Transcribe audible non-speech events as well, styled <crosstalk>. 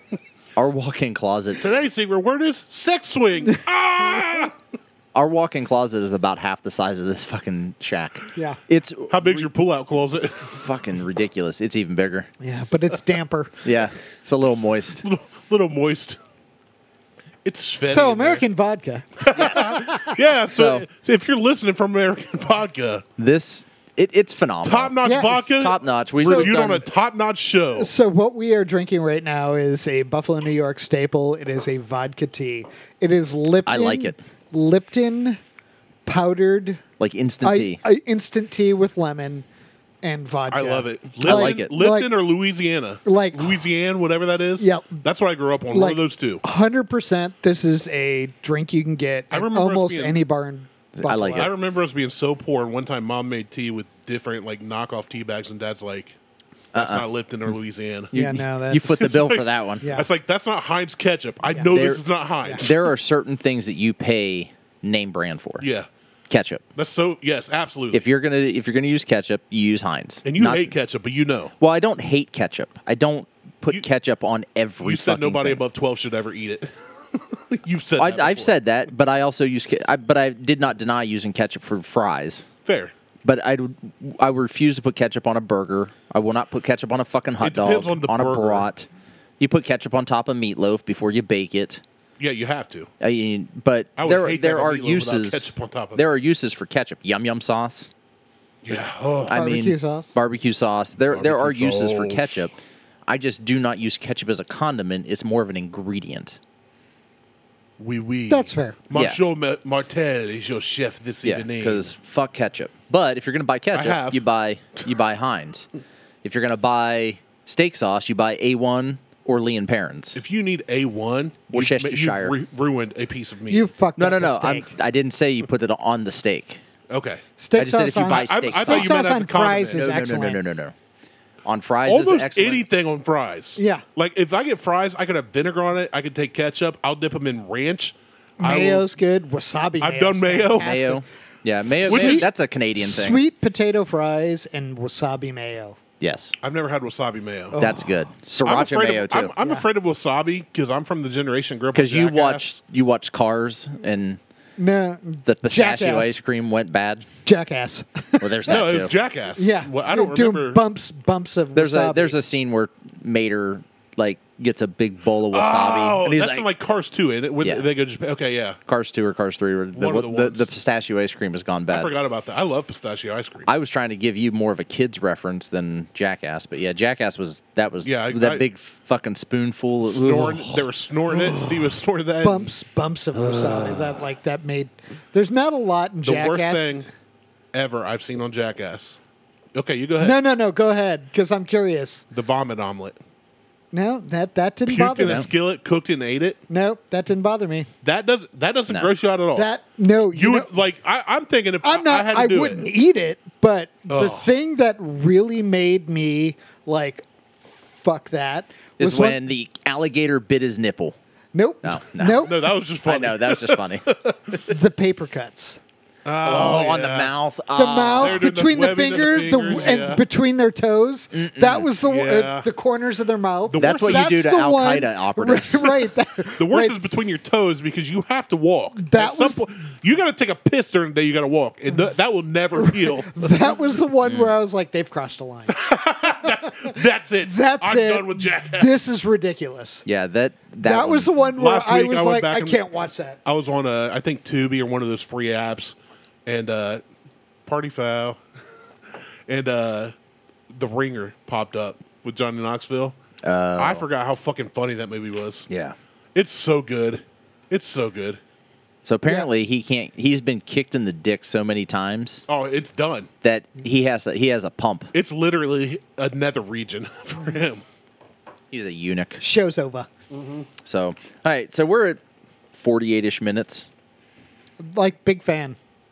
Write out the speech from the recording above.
our walk-in closet Today's secret word is sex swing. our walk-in closet is about half the size of this fucking shack. Yeah. It's How big's your pull-out closet? <laughs> fucking ridiculous. It's even bigger. Yeah, but it's damper. Yeah. It's a little moist. little, little moist. It's Svetty so in there. American vodka. <laughs> Yeah, so, So- so if you're listening from American <laughs> Vodka, This it, it's phenomenal. top notch Yes, vodka, Top notch. We reviewed done- on a top notch show. So what we are drinking right now is a Buffalo, New York staple. It is a vodka tea. It is Lipton. I like it. Lipton powdered like instant I, tea. I, instant tea with lemon and vodka. I love it. Lipton, like it. Lipton Like- or Louisiana, Like- Louisiana, whatever that is. Yep. that's what I grew up on. one of those two. Hundred percent. This is a drink you can get I at remember us almost being- any bar in Buffalo. like I it. remember us being so poor, and one time mom made tea with different like knockoff tea bags, and dad's like, "That's not Lipton or Louisiana." Yeah, no, that's you put the bill <laughs> for that one. Yeah. That's like that's not Heinz ketchup. I know There- this is not Heinz. There are certain things that you pay name brand for. Yeah, Ketchup. that's so. Yes, absolutely. If you're gonna if you're gonna use ketchup, you use Heinz. and you Not- hate ketchup, but you know, Well, I don't hate ketchup. I don't put You- ketchup on every. you said fucking nobody thing. above twelve should ever eat it. <laughs> You've said. I, that I've before. said that, but I also use. ke- I, but I did not deny using ketchup for fries. fair. But I would. I refuse to put ketchup on a burger. I will not put ketchup on a fucking hot It depends dog. on the a burger. brat. You put ketchup on top of meatloaf before you bake it. Yeah, you have to. I mean, but I would there hate to there have a are meatloaf without uses. ketchup on top of there it. are uses for ketchup. Yum yum sauce. Yeah. Oh. I Barbecue mean, sauce. Barbecue sauce. There there are Barbecue uses for sauce. ketchup. I just do not use ketchup as a condiment. It's more of an ingredient. Oui, oui. That's fair. Monsieur Ma- Martel is your chef this Yeah, evening. because fuck ketchup. But if you're gonna buy ketchup, have. you buy you buy Heinz. if you're gonna buy steak sauce, you buy A one or Lee and Perrins. if you need a one, Or you've, ma- Cheshire. you've ru- ruined a piece of meat. <laughs> You fucked no, up no, the no. I'm, steak. I didn't say you put it on the steak. okay. Steak I just said sauce if you on- buy I, I steak thought sauce. you Sauce meant as on a fries No, condiment. is no, no, no, excellent. no, no, no. On fries is Almost excellent. anything on fries. Yeah. Like if I get fries, I could have vinegar on it. I could take ketchup. I'll dip them in ranch. I will- Mayo's good. Wasabi. I've mayo's done mayo. fantastic. Mayo. Yeah, mayo. Which mayo- is- that's a Canadian thing. Sweet potato fries and wasabi mayo. Yes, I've never had wasabi mayo. that's good. Sriracha afraid mayo of, too. I'm, I'm afraid of wasabi because I'm from the generation grip. because you watched you watched Cars and No, the pistachio jackass. ice cream went bad. Jackass. <laughs> Well, <laughs> there's No, that it too. was Jackass. yeah, Well, I don't They're doing remember. bumps bumps of there's wasabi. a there's a scene where Mater like gets a big bowl of wasabi Oh, and he's that's like, in like Cars too. And it, when Yeah. they go just okay, yeah. Cars two or Cars three. Or the, One of the the, ones. the pistachio ice cream has gone I bad. forgot about that. I love pistachio ice cream. I was trying to give you more of a kid's reference than Jackass, but yeah, Jackass was that was Yeah, I- that I- big fucking spoonful. of- snoring, Ugh. they were snorting it. Steve was snorting <laughs> that. bumps bumps of Uh. wasabi that like that made. There's not a lot in The Jackass. worst thing ever I've seen on Jackass. Okay, you go ahead. No, no, no. Go ahead, because I'm curious. The vomit omelet. No, that that didn't Puked bother in me. a skillet, cooked and ate it. No, that didn't bother me. That does that doesn't No. gross you out at all. That no, you. Oh. you know, would like. I, I'm thinking if I'm I not. had to I, do wouldn't it, eat it, but the Ugh. thing that really made me like, fuck that is was when- when the alligator bit his nipple. nope, No, no. nope, no, that was just I funny. know that was just <laughs> funny. oh, the paper cuts. on the yeah. mouth. The Ah. They're mouth doing the between the, webbing of the fingers, the fingers, and yeah. between their toes. That was the one- Yeah. uh, the corners of their mouth. That's worst what you do to the Al one- Qaeda operatives. <laughs> Right. right that, <laughs> The worst right, is between your toes because you have to walk. That was- point, you got to take a piss during the day. You got to walk, and th- that will never heal. <laughs> that was the Mm. one where I was like, they've crossed a line. That's it. That's I'm it. done with <laughs> Jackass. This is ridiculous. Yeah, that that, That was the one where Last I week, was I went like, back I and- can't watch that. I was on a, I think Tubi or one of those free apps, and uh, Party Foul, <laughs> and uh, The Ringer popped up with Johnny Knoxville. I forgot how fucking funny that movie was. Yeah. It's so good. It's so good. So apparently he can't. He's been kicked in the dick so many times Oh, it's done. that he has a, he has a pump. It's literally another region <laughs> for him. He's a eunuch. Show's over. So all right, so we're at forty eight ish minutes. Like big fan.